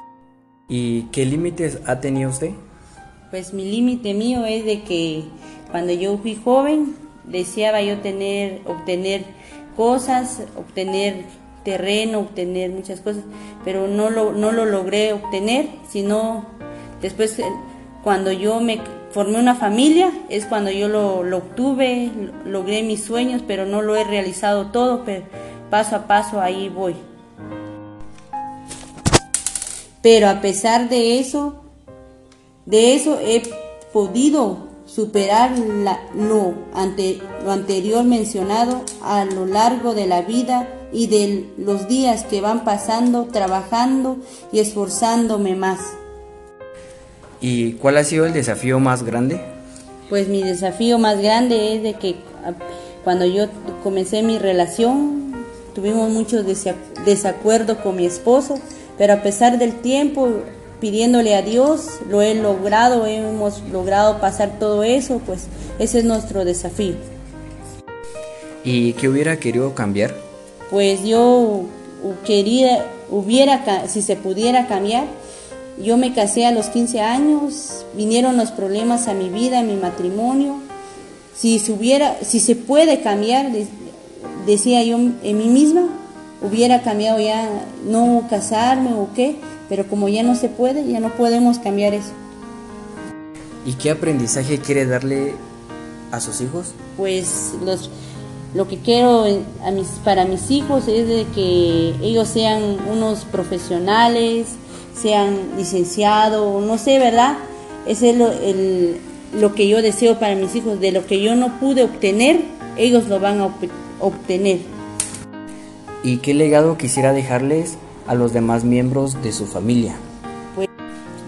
¿Y qué límites ha tenido usted? Pues mi límite mío es de que cuando yo fui joven deseaba yo tener, obtener cosas, obtener terreno, obtener muchas cosas, pero no lo, no lo logré obtener, sino después eh, cuando yo me formé una familia es cuando yo lo, lo obtuve, logré mis sueños, pero no lo he realizado todo, pero paso a paso ahí voy. Pero a pesar de eso, de eso he podido superar lo, ante, lo anterior mencionado a lo largo de la vida y de los días que van pasando trabajando y esforzándome más. ¿Y cuál ha sido el desafío más grande? Pues mi desafío más grande es de que ah, cuando yo comencé mi relación tuvimos muchos desacuerdos con mi esposo, pero a pesar del tiempo pidiéndole a Dios, lo he logrado, hemos logrado pasar todo eso, pues ese es nuestro desafío. ¿Y qué hubiera querido cambiar? Pues yo quería, hubiera, si se pudiera cambiar, yo me casé a los 15 años, vinieron los problemas a mi vida, a mi matrimonio. Si se, hubiera, si se puede cambiar, decía yo en mí misma, hubiera cambiado ya no casarme o qué, pero como ya no se puede, ya no podemos cambiar eso. ¿Y qué aprendizaje quiere darle a sus hijos? Pues los, lo que quiero a mis, para mis hijos es de que ellos sean unos profesionales, sean licenciados, no sé, ¿verdad? Ese es lo, el, lo que yo deseo para mis hijos, de lo que yo no pude obtener, ellos lo van a obtener. ¿Y qué legado quisiera dejarles a los demás miembros de su familia? Pues,